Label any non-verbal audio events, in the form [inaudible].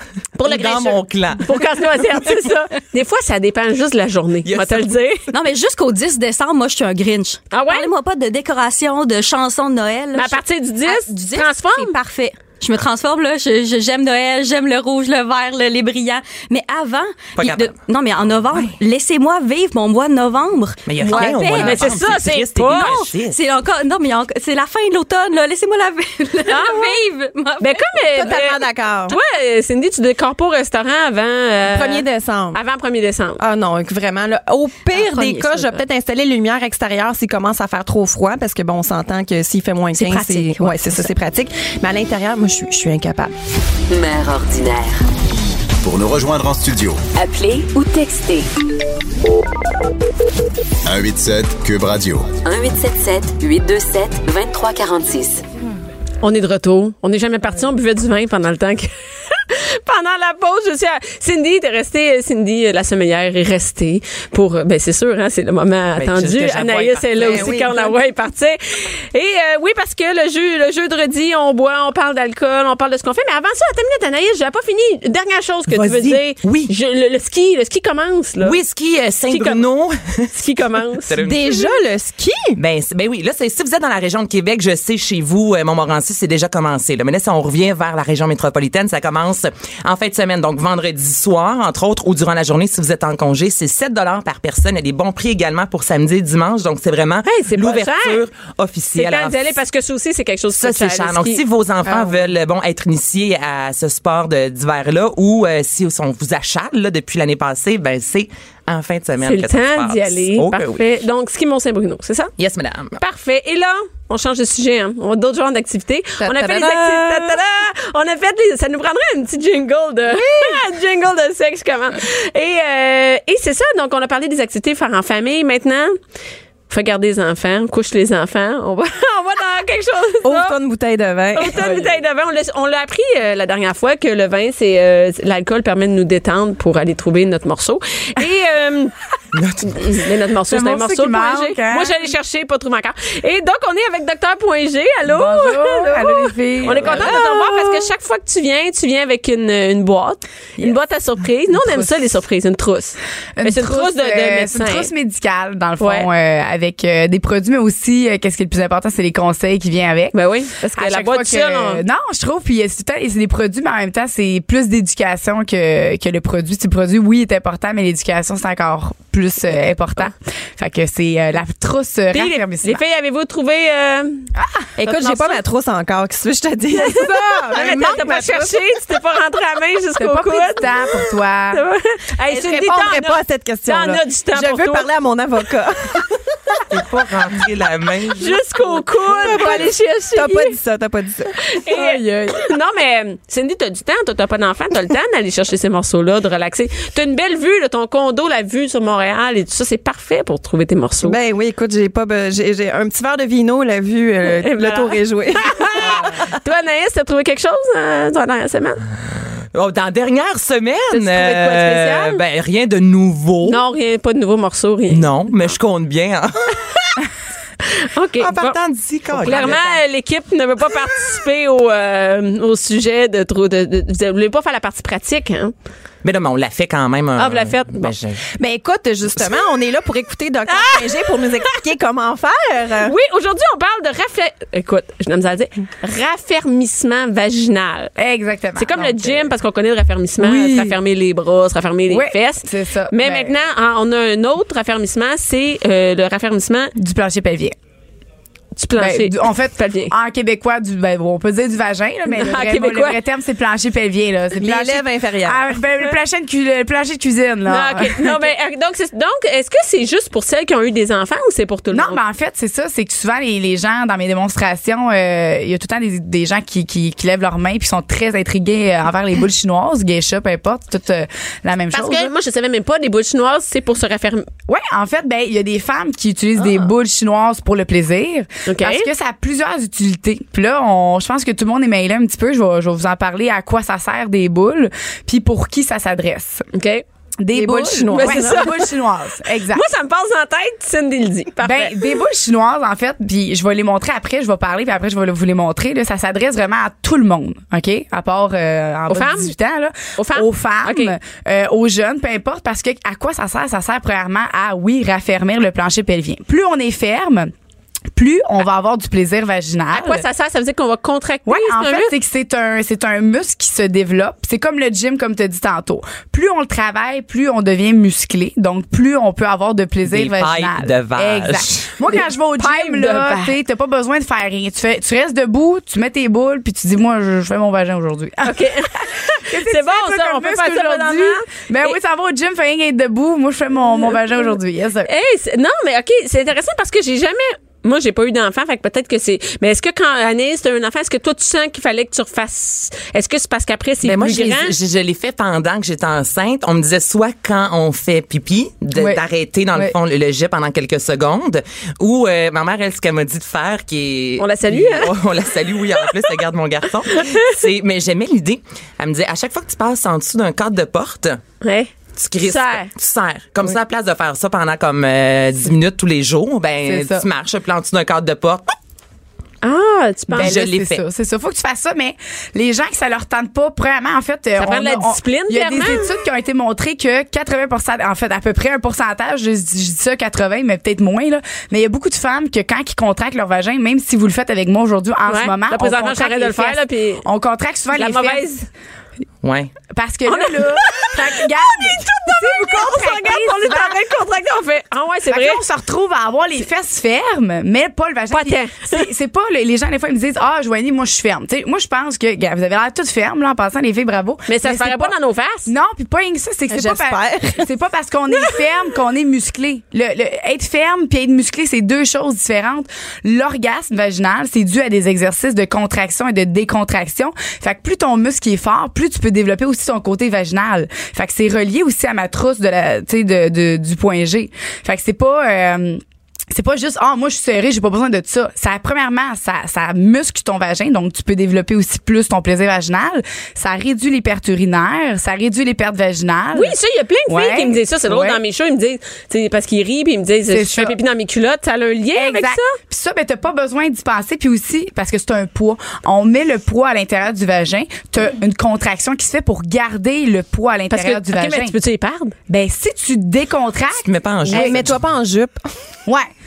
Pour le ou dans Grincheux. mon clan. pour casse-noisette, c'est ça. Des fois, ça dépend juste de la journée. Il y On va a te ça. le dire. Non, mais jusqu'au 10 décembre, moi, je suis un Grinch. Ah ouais? Parlez-moi pas de décoration, de chansons de Noël. Mais [laughs] à partir du 10, Ah, tu du 10, transformes. C'est parfait. Je me transforme là, Je- je- j'aime Noël, j'aime le rouge, le vert, le- les brillants. Mais avant, Pas il- capable. non mais en novembre, laissez-moi vivre mon mois de novembre. Mais il y a Mon rien au paix. mois de mais c'est novembre, ça, c'est triste pas- Non, et injuste. c'est encore non mais il y a encore- c'est la fin de l'automne là, laissez-moi la, vi- la vivre. ma Ben, paix. comme. euh, Totalement euh, d'accord. Toi, euh, Cindy, tu décores pas au restaurant avant. euh, 1er décembre. Avant 1er décembre. Ah non, vraiment. Là, au pire Ah, premier, des cas, ça, je vais là. peut-être installer les lumières extérieures s'il commence à faire trop froid parce que bon, on s'entend que s'il fait moins 15, pratique, c'est ouais, c'est ça, c'est pratique. Mais à l'intérieur, moi je suis- je suis incapable. Mère ordinaire. Pour nous rejoindre en studio, Appelez ou textez 187 Cube Radio. 1877 827 2346. On est de retour. On n'est jamais parti. On buvait du vin pendant le temps que. [laughs] pendant la pause, je suis à... Cindy, t'es restée. Cindy, euh, la sommelière, est restée pour. euh, Ben, c'est sûr, hein, c'est le moment Ben, attendu. jusqu'à Jaguar Anaïs est là partait, aussi Ben oui. quand la voix est partie. Et euh, oui, parce que le jeu, le jeudi, on boit, on parle d'alcool, on parle de ce qu'on fait. Mais avant ça, à ta minute, Anaïs, j'avais pas fini. Dernière chose que tu veux Vas-y. dire. Oui. Je- le, le ski, le ski commence, là. Whisky euh, Saint-Bruno. Ski [laughs] commence. Salut. Déjà le ski. Ben, c'est- ben oui, là, c'est- si vous êtes dans la région de Québec, je sais chez vous, euh, Montmorency, c'est déjà commencé. Là. Mais là, si on revient vers la région métropolitaine, ça commence en fin de semaine, donc vendredi soir, entre autres, ou durant la journée, si vous êtes en congé. C'est 7 par personne. Il y a des bons prix également pour samedi et dimanche. Donc, c'est vraiment Hey, c'est pas cher. l'ouverture c'est officielle. quand Alors, d'y aller parce que ça aussi, c'est quelque chose ça, que Ah, c'est ça- cher. le Donc, ski. si vos enfants veulent bon être initiés à ce sport de- d'hiver-là ou euh, si on vous achale là, depuis l'année passée, ben c'est en fin de semaine C'est que le ça se temps passe. d'y aller. Oh que oui. Parfait. Donc, ski Mont-Saint-Bruno, c'est ça? Yes, madame. Parfait. Et là, on change de sujet. Hein. On a d'autres genres d'activités. On a fait les Ta-ta-da! activités. ta-ta-da! On a fait les. Ça nous prendrait un petit jingle de. [laughs] Un jingle de sexe, comment? Et, euh, et c'est ça. Donc, on a parlé des activités faire en famille. Maintenant, faut garder les enfants, couche les enfants. On va, [laughs] on va dans quelque chose. Oh, de ça. Ouvre-toi une bouteille de vin. [laughs] [laughs] Autant de bouteilles de vin. On l'a- On l'a appris euh, la dernière fois que le vin, c'est euh, l'alcool permet de nous détendre pour aller trouver notre morceau. Et [laughs] euh, mais notre morceau, Le c'est un morceau morceau. qui point manque, G. hein? Moi, j'allais chercher, pas trouver encore. Et donc, on est avec Docteur Point G. Allô. Bonjour, allô, les filles. On est Ah! content de te revoir parce que chaque fois que tu viens, tu viens avec une, une boîte, une boîte à surprise. Nous, on aime ça les surprises, une trousse. Mais c'est une trousse de, de euh, c'est médecin. une trousse médicale, dans le fond, Ouais. euh, avec euh, des produits, mais aussi, euh, qu'est-ce qui est le plus important, c'est les conseils qui viennent avec. Ben oui, parce que À la chaque boîte fois seule, que- on- Non, je trouve, puis euh, c'est tout le temps- c'est des produits, mais en même temps, c'est plus d'éducation que, que le produit. Tu le produit, oui, est important, mais l'éducation, c'est encore plus euh, important. Fait que c'est euh, la trousse euh, Puis, les, raffermissement. les filles, avez-vous trouvé euh, Ah! Écoute, j'ai pas ma trousse encore. Qu'est-ce que je te dis? [laughs] Ah, mais Ça, t'as- t'as pas cherché, tu t'es pas rentré à main T'as jusqu'au pas pris du coude. temps pour [laughs] toi. Hey, Je Cindy, répondrai t'en pas as- à cette question. T'en as du temps Je pour veux toi. parler à mon [laughs] avocat. T'es pas rentré la main. [laughs] Jusqu'au coude [laughs] pour aller chercher. T'as pas dit ça, t'as pas dit ça. Et- [laughs] non, mais euh, Cindy, t'as du temps. Toi, t'as pas d'enfant. T'as le temps d'aller chercher ces morceaux-là, de relaxer. T'as une belle vue, là, ton condo, la vue sur Montréal et tout ça. C'est parfait pour trouver tes morceaux. Ben oui, écoute, j'ai pas, be- j'ai j'ai un petit verre de vino, la vue, euh, Et voilà. le tour [laughs] est joué. Toi, Anaïs, t'as trouvé quelque chose euh, dans la dernière semaine? Oh, dans la dernière semaine. trouvé de quoi de spécial? ben, rien de nouveau. Non, rien, pas de nouveaux morceaux, rien. Oh. Non, mais je compte bien. hein. [laughs] OK. en bon. partant d'ici, quand Clairement, euh, l'équipe ne veut pas [laughs] participer au, euh, au sujet de trop de, de- Vous voulez pas faire la partie pratique, hein? Mais non, mais on l'a fait quand même. Ah, euh, vous la faites? Bon. Ben, je- Ben écoute, justement, on est là pour écouter Dr. Pinger pour nous expliquer comment faire. Oui, aujourd'hui, on parle de raffa- Écoute, je n'aime ça dire. Raffermissement vaginal. Exactement. C'est comme Donc, le gym parce qu'on connaît le raffermissement, Eh, Oui. se raffermer les bras, se raffermer les Oui, fesses. c'est ça. Mais Ben- maintenant, hein, on a un autre raffermissement, c'est euh, le raffermissement Du plancher pavier. Du plancher. Ben, du- en fait, Pelvien. en québécois, du, ben, on peut dire du vagin, là, mais le [laughs] En vrai, québécois. le vrai terme, c'est plancher pelvien. là. C'est plancher- L'élève inférieur. Ah, ben, le, plancher de cu- le plancher de cuisine. Là. Non, ok. Non, mais euh, donc, c'est- donc, est-ce que c'est juste pour celles qui ont eu des enfants ou c'est pour tout le [laughs] Non, monde? mais en fait, c'est ça, c'est que souvent les, les gens dans mes démonstrations, euh, il y a tout le temps des, des gens qui, qui, qui lèvent leurs mains puis sont très intrigués euh, envers les boules chinoises, geisha, peu importe, c'est toute euh, la même Parce chose. que là. moi, je savais même pas, les boules chinoises, c'est pour se raffermir. Ouais, en fait, ben il y a des femmes qui utilisent des boules chinoises pour le plaisir Ah. OK. parce que ça a plusieurs utilités. Puis là, on, je pense que tout le monde est mêlé un petit peu. Je vais, je vais vous en parler à quoi ça sert des boules, puis pour qui ça s'adresse. OK? Des, Les boules chinoises. Ouais, Ouais, des c'est ça. boules [laughs] chinoises, exact. Moi, ça me passe en tête, Cindy le dit. Parfait. Ben, des boules chinoises, en fait, puis je vais les montrer après, je vais parler, puis après, je vais le- vous les montrer. Là, ça s'adresse vraiment à tout le monde, OK? À part euh, en Aux bas de femmes? 18 ans, là. Aux femmes? Aux femmes, OK. euh, aux jeunes, peu importe, parce que à quoi ça sert? Ça sert premièrement à, oui, raffermir le plancher pelvien. Plus on est ferme, plus on va avoir du plaisir vaginal. à quoi ça sert? Ça veut dire qu'on va contracter Ouais, en ce fait, muscle? c'est que c'est un, c'est un muscle qui se développe. C'est comme le gym, comme tu as dit tantôt. Plus on le travaille, plus on devient musclé. Donc, plus on peut avoir de plaisir Des vaginal. pipes de vache. Exact. Moi, quand je vais au pipes de gym, là, vache. tu sais, t'as pas besoin de faire rien. Tu, fais, tu restes debout, tu mets tes boules, puis tu dis, moi, je, je fais mon vagin aujourd'hui. [laughs] OK. c'est bon, Toi, ça, comme on peut muscle faire ça pendant aujourd'hui. Ben Et- oui, ça va au gym, fais rien qu'être debout. Moi, je fais mon, mon [laughs] vagin aujourd'hui. Yes, sir. Hey, c'est- non, mais OK, c'est intéressant parce que j'ai jamais. Moi, j'ai pas eu d'enfant, fait que peut-être que c'est. Mais est-ce que quand Anaïs, t'as un enfant, est-ce que toi, tu sens qu'il fallait que tu refasses. Est-ce que c'est parce qu'après, c'est Mais Ben, plus moi, je, les- grand? je- je l'ai fait pendant que j'étais enceinte. On me disait soit quand on fait pipi, de- Ouais. d'arrêter dans le Ouais. fond le, le jet pendant quelques secondes, ou euh, ma mère, elle, ce qu'elle m'a dit de faire, qui est... On la salue, hein? [laughs] On, on la salue, oui, en plus, elle garde mon garçon. C'est, mais j'aimais l'idée. Elle me disait, à chaque fois que tu passes en dessous d'un cadre de porte, Ouais. tu crisses, Serre. tu serres. Comme ça, à la place de faire ça pendant comme euh, 10 minutes tous les jours, ben, C'est ça. tu marches, puis en dessous d'un cadre de porte, Ah, tu Ben penses. je là, l'ai fait. c'est ça, C'est ça. Faut que tu fasses ça, mais les gens que ça leur tente pas, premièrement, en fait, euh, Ça prend on de la a- on- discipline, Il y a des clairement. études qui ont été montrées que 80 en fait, à peu près un pourcentage, je, dis- je dis ça 80, mais peut-être moins, là. Mais il y a beaucoup de femmes que quand ils contractent leur vagin, même si vous le faites avec moi aujourd'hui, en Ouais. ce moment, Là, on présentement, contracte j'arrête de les le faire, fesses. là, puis- on contracte souvent La les mauvaise. fesses. ouais. Parce que [laughs] là, là, [laughs] fait que, Ah, regarde, si vous On se regarde, on contractez est en souvent- train de contracter, on fait. Ah, ouais, c'est fait que vrai. là, on se retrouve à avoir les fesses fermes, mais pas le vagin. Pas Puis tant. c'est- C'est pas le- les gens des fois ils me disent ah Joanie moi je suis ferme. Tu sais, moi je pense que gars, vous avez l'air toutes fermes là en passant les filles bravo. Mais ça se c'est ferait pas dans nos faces. Non puis pas rien que ça c'est que c'est pas par- J'espère. c'est pas parce qu'on est ferme qu'on est musclé. Le, le- être ferme puis être musclé c'est deux choses différentes. L'orgasme vaginal c'est dû à des exercices de contraction et de décontraction. Fait que plus ton muscle est fort plus tu peux développer aussi ton côté vaginal. Fait que c'est relié aussi à ma trousse de la tu sais de, de- du point G. Fait que c'est pas euh, c'est pas juste ah moi je suis serrée j'ai pas besoin de ça ça premièrement ça ça muscle ton vagin donc tu peux développer aussi plus ton plaisir vaginal ça réduit les pertes urinaires ça réduit les pertes vaginales Oui, ça, il y a plein de Ouais. filles qui me disent ça. C'est drôle, Ouais. dans mes shows, ils me disent, c'est parce qu'ils rient, puis ils me disent, C'est je fais ça. pipi dans mes culottes. Ça a un lien avec Exact. ça? Puis ça, ben, t'as pas besoin d'y penser. Puis aussi, parce que c'est un poids, on met le poids à l'intérieur du vagin. T'as une contraction qui se fait pour garder le poids à Parce l'intérieur que, du OK, vagin. mais tu peux-tu les perdre? Ben, si tu décontractes, Tu te mets pas en jeu. Hey, Mets-toi pas en jupe. ouais.